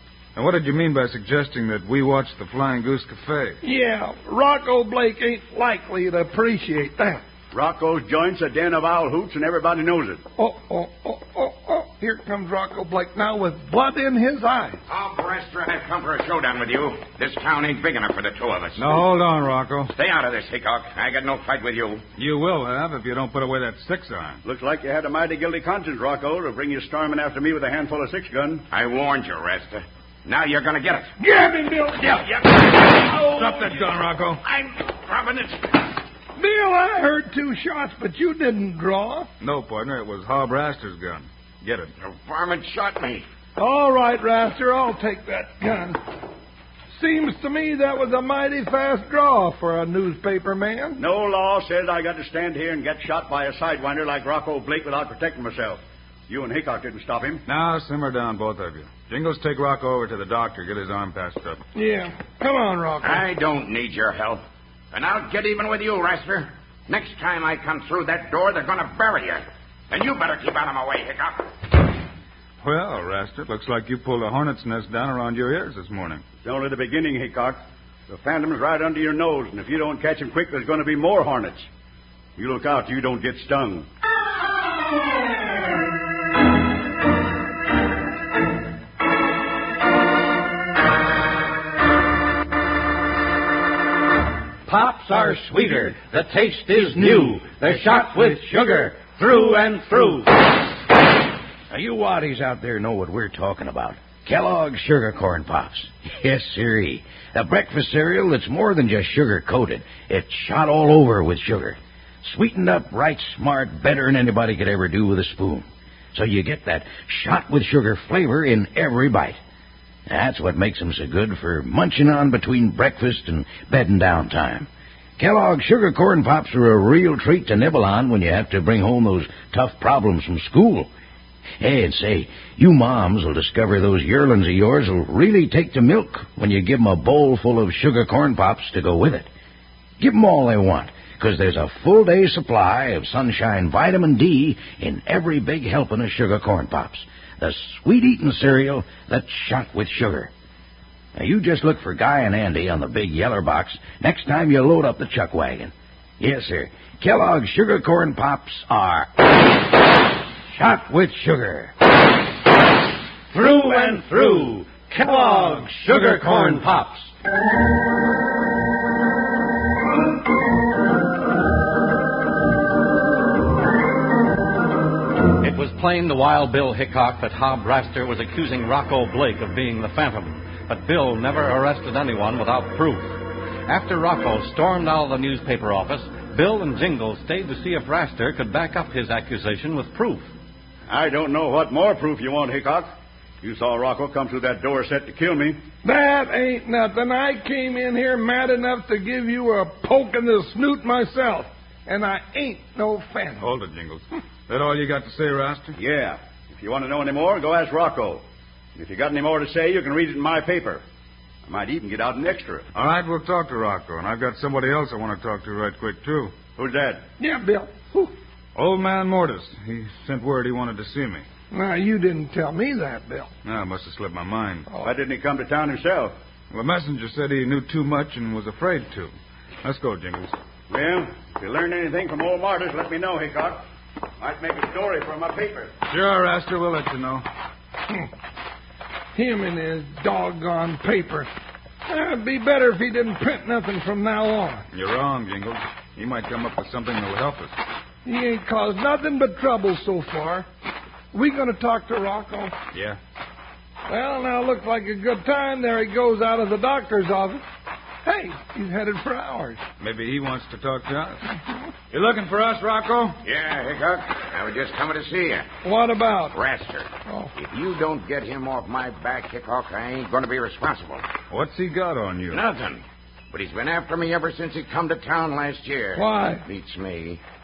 And what did you mean by suggesting that we watch the Flying Goose Cafe? Yeah, Rocco Blake ain't likely to appreciate that. Rocco's joint's a den of owl hoots, and everybody knows it. Oh, oh, oh, oh, oh. Here comes Rocco Blake now with blood in his eye. Bob Brester and I've come for a showdown with you. This town ain't big enough for the two of us. Now, hold on, Rocco. Stay out of this, Hickok. I got no fight with you. You will have if you don't put away that six iron. Looks like you had a mighty guilty conscience, Rocco, to bring you storming after me with a handful of six gun. I warned you, Rester. Now you're gonna get it. Grab him, Bill. Yeah, yeah. Stop that gun, Rocco. I'm dropping it. Bill, I heard two shots, but you didn't draw. No, partner, it was Hob Raster's gun. Get it. The varmint shot me. All right, Raster, I'll take that gun. Seems to me that was a mighty fast draw for a newspaper man. No law says I got to stand here and get shot by a sidewinder like Rocco Blake without protecting myself. You and Hickok didn't stop him. Now, simmer down, both of you. Jingles, take Rocco over to the doctor. Get his arm patched up. Yeah. Come on, Rocco. I don't need your help. And I'll get even with you, Rasper. Next time I come through that door, they're going to bury you. And you better keep out of my way, Hickok. Well, Raster, it looks like you pulled a hornet's nest down around your ears this morning. It's only the beginning, Hickok. The phantom's right under your nose, and if you don't catch him quick, there's going to be more hornets. You look out, you don't get stung. Pops are sweeter. The taste is new. They're shot with sugar through and through. Now, you waddies out there know what we're talking about. Kellogg's Sugar Corn Pops. Yes, sirree. A breakfast cereal that's more than just sugar coated. It's shot all over with sugar. Sweetened up right smart, better than anybody could ever do with a spoon. So you get that shot with sugar flavor in every bite. That's what makes 'em so good for munching on between breakfast and bedding down time. Kellogg's Sugar Corn Pops are a real treat to nibble on when you have to bring home those tough problems from school. Hey, and say, you moms will discover those yearlings of yours will really take to milk when you give 'em a bowl full of sugar corn pops to go with it. Give 'em all they want, 'cause there's a full day supply of sunshine vitamin D in every big helping of sugar corn pops. The sweet eating cereal that's shot with sugar. Now, you just look for Guy and Andy on the big yeller box next time you load up the chuck wagon. Yes, sir. Kellogg's sugar corn pops are shot with sugar. Through and through. Kellogg's Sugar Corn Pops. It was plain to Wild Bill Hickok that Hob Raster was accusing Rocco Blake of being the Phantom, but Bill never arrested anyone without proof. After Rocco stormed out of the newspaper office, Bill and Jingles stayed to see if Raster could back up his accusation with proof. I don't know what more proof you want, Hickok. You saw Rocco come through that door set to kill me. That ain't nothing. I came in here mad enough to give you a poke in the snoot myself. And I ain't no fan. Hold it, Jingles. that all you got to say, Raster? Yeah. If you want to know any more, go ask Rocco. And if you got any more to say, you can read it in my paper. I might even get out an extra. All right, we'll talk to Rocco, and I've got somebody else I want to talk to right quick, too. Who's that? Yeah, Bill. Whew. Old man Mortis. He sent word he wanted to see me. Now, you didn't tell me that, Bill. Now, it must have slipped my mind. Why didn't he come to town himself? Well, the messenger said he knew too much and was afraid to. Let's go, Jingles. Well, if you learn anything from old martyrs, let me know, Hickok. Might make a story for my paper. Sure, Raster, we'll let you know. Him and his doggone paper. It'd be better if he didn't print nothing from now on. You're wrong, Jingles. He might come up with something that'll help us. He ain't caused nothing but trouble so far. We gonna talk to Rocco? Yeah. Well, now looks like a good time. There he goes out of the doctor's office. Hey, he's headed for ours. Maybe he wants to talk to us. You looking for us, Rocco? Yeah, Hickok. I was just coming to see you. What about? Raster. Oh, If you don't get him off my back, Hickok, I ain't going to be responsible. What's he got on you? Nothing. But he's been after me ever since he come to town last year. Why? Beats me.